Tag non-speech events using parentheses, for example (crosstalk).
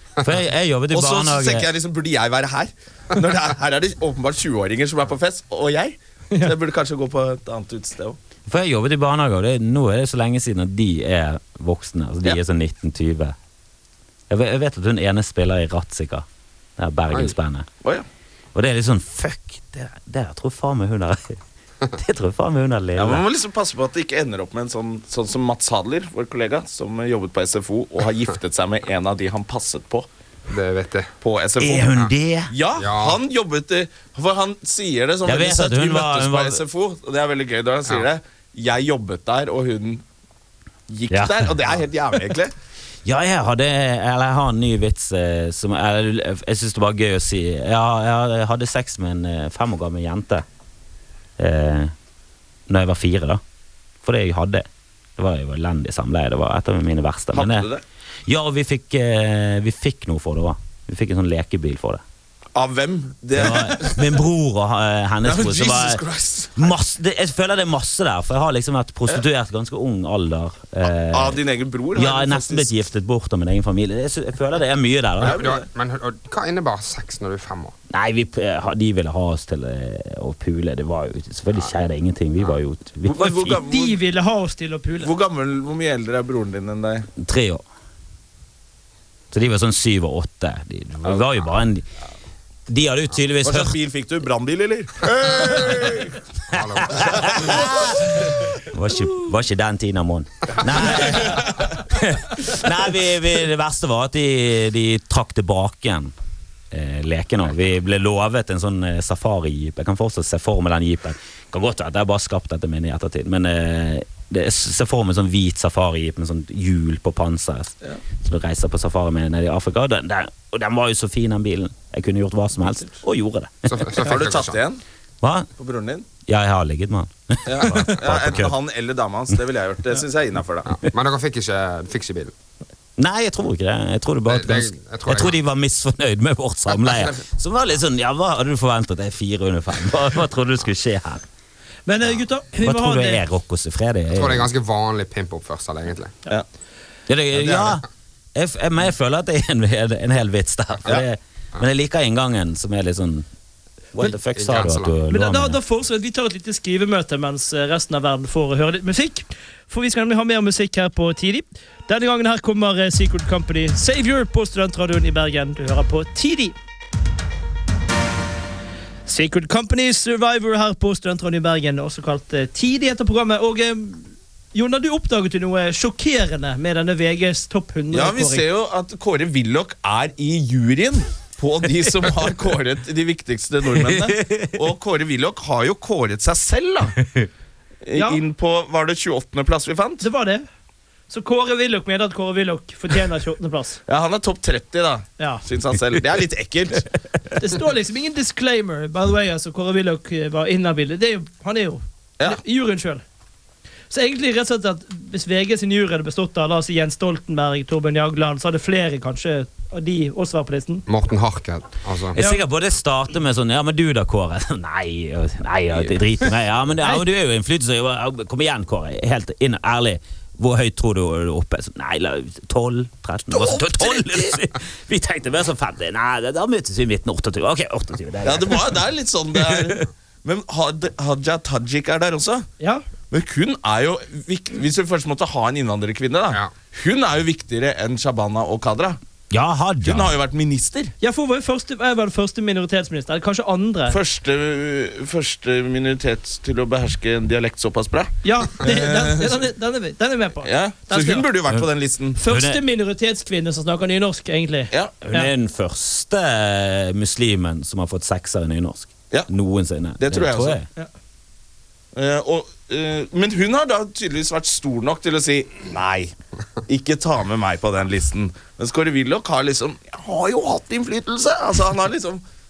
For jeg, jeg jobbet i Og så tenker barnehage. jeg liksom, burde jeg være her? Når det er, her er det åpenbart 20-åringer som er på fest, og jeg. Så jeg burde kanskje gå på et annet utested òg. For jeg jobbet i barnehage, og det, er- nå er det så lenge siden at de er voksne. Altså de Ja. er sånn 1920. Jeg, ve- jeg vet at hun ene spiller i Ratzika. Det er Bergensbandet. Å ja. Og det er litt sånn fuck, det, det der tror jeg faen meg hun har (laughs) Det tror jeg faen meg hun har Ja, men Man levd. må liksom passe på at det ikke ender opp med en sånn, sånn som Mats Hadler, vår kollega, som eh, jobbet på SFO og har giftet seg med en av de han passet på Det vet jeg. på SFO. Er hun det? Ja, Ja. han jobbet i- For han sier det sånn, som Jeg veldig vet søtt. at hun Vi møttes var- hun på var- SFO, og det er veldig gøy når han sier Ja. det. Jeg jobbet der, og hun gikk Ja. der. Og det er helt jævlig, egentlig. Ja, jeg, hadde, eller jeg har en ny vits eh, som eller, jeg syns det var gøy å si. Ja, jeg hadde sex med en eh, fem år gammel jente eh, Når jeg var fire, da. For det jeg hadde. Det var jo elendig samleie. Det var et av mine verste. men Hadde jeg- du det? Ja, og vi fikk, eh, vi fikk noe for det òg. Vi fikk en sånn lekebil for det. Av hvem? Det, det var, min bror og eh, Ja, hennes men bror. så var Jesus jeg- Christ! Masse, det, jeg føler det er masse der, for jeg har liksom vært prostituert ganske ung alder. Eh, Av din egen bror? ja, har jeg er du nesten blitt faktisk- giftet bort av min egen familie. Jeg, sy- jeg føler det er mye der. Men, da du- men og, hva innebar sex når du er fem år? Nei, vi, p- eh, ha- De ville ha oss til eh, å pule. Det var jo selvfølgelig skjer det ingenting. Vi var jo vi Hvor, var hvor, fri, gammel, De hvor, ville ha oss til å pule. hvor gammel Hvor mye eldre er broren din enn deg? tre år. Så de var sånn syv og åtte. De, det var jo bare en De hadde jo tydeligvis Hva slags hørt bil fikk du? Brannbil, eller? Hallo. Det var ikke, var ikke den tiden av måneden. Nei, Nei vi, vi, det verste var at de, de trakk tilbake igjen eh, leken. også. Vi ble lovet en sånn eh, safari-jeep. Jeg kan fortsatt se for meg den jeepen. Kan godt være at jeg bare har skapt dette minnet i ettertid, men eh, det, jeg ser for meg en sånn hvit safari-jeep med sånn hjul på panseret. Så du reiser på safari med nede i Afrika. Og den, den, og den var jo så fin, den bilen. Jeg kunne gjort hva som helst, og gjorde det. Så, så fikk Har du dere tatt sånn. igjen Hva? på broren din? Ja, jeg har ligget med han. Ja. ja, (laughs) Bare på Enten kødd. han eller dama hans. Det ville jeg gjort. Det syns jeg er innafor, da. Men dere fikk ikke, fikk ikke bilen? Nei, jeg tror ikke det. Jeg tror, det bare Det- det- jeg, jeg tror tror jeg- de var misfornøyd med vårt samleie. (laughs) Som var litt sånn, ja, Hva hadde du forventet? Jeg er fire under fem. Hva, hva trodde du skulle skje her? Men eh, gutter, vi Hva må ha tror du det. er Rocco Sefredi? Jeg tror det er ganske vanlig pimpoppførsel, egentlig. Ja, det, ja jeg, f- jeg, men jeg føler at det er en, hel- en hel vits der. For Ja. det, men jeg liker inngangen, som er litt sånn What the fuck sa du at du Men da, lå da, med? da foreslår jeg at vi tar et lite skrivemøte mens eh, resten av verden får høre litt musikk. For vi skal nemlig ha mer musikk her på Tidlig. Denne gangen her kommer eh, Secret Company Savior på Studentradioen i Bergen. Du hører på Tidlig. Secret Company Survivor her på Studentradioen i Bergen, også kalt eh, Tidlig etter programmet. Og eh, Jonna, du oppdaget jo noe sjokkerende med denne VGs topp 100-kåring. Ja, Vi ser jo at Kåre Willoch er i juryen på de som har kåret de viktigste nordmennene. Og Kåre Willoch har jo kåret seg selv, da. Ja. Inn på Var det 28.-plass vi fant? Det var det. Så Kåre Willoch mener at Kåre Willoch fortjener 28.-plass. (laughs) Ja, Han er topp 30, da. Ja. Syns han selv. Det er litt ekkelt. Det står liksom ingen disclaimer. By the way, altså, Kåre Willoch eh, var inhabil. Det er jo, han er jo Ja. det er juryen sjøl. Så egentlig rett og slett at Hvis VG sin jury hadde bestått av la oss si Jens Stoltenberg, Torbjørn Jagland, så hadde flere kanskje av de også vært på listen. Morten Harket, altså. Jeg er sikker på at det starter med sånn Ja, men du da, Kåre. (laughs) Nei, nei ja, det driter jeg i. Ja, men det- ja, men du er jo innflytelse. Ja, Kom igjen, Kåre. Helt inn, ærlig. Hvor høyt tror du du er oppe? Så, Nei, la- 12? 13? Hva, så, 12? (laughs) Vi tenkte mer som 50. Nei, da- da møtes vi i midten. 28. Ok, 28. Det er Ja, greit. det, var, det er litt sånn det er. Men Had, Haja Tajik er der også. Ja, Men hun er jo vik- Hvis vi først måtte ha en innvandrerkvinne, da. Ja. Hun er jo viktigere enn Shabana og Kadra. Ja, Hadia. Hun har jo vært minister. ja for hun var jo første, jeg var den første minoritetsminister. eller Kanskje andre. Første, første minoritet til å beherske en dialekt såpass bra. Ja, det, den, den, er- den, er, vi- den er med på. Ja, Så Den skal hun jeg ha. burde jo vært på den listen. Første minoritetskvinne som snakker nynorsk, egentlig. Ja, Hun er den første muslimen som har fått sekser i nynorsk. Ja. Noensinne. Det tror jeg også. eh, og, eh, men hun har da tydeligvis vært stor nok til å si nei. Ikke ta med meg på den listen. Mens Kåre Willoch har liksom har jo hatt innflytelse. Altså Han har liksom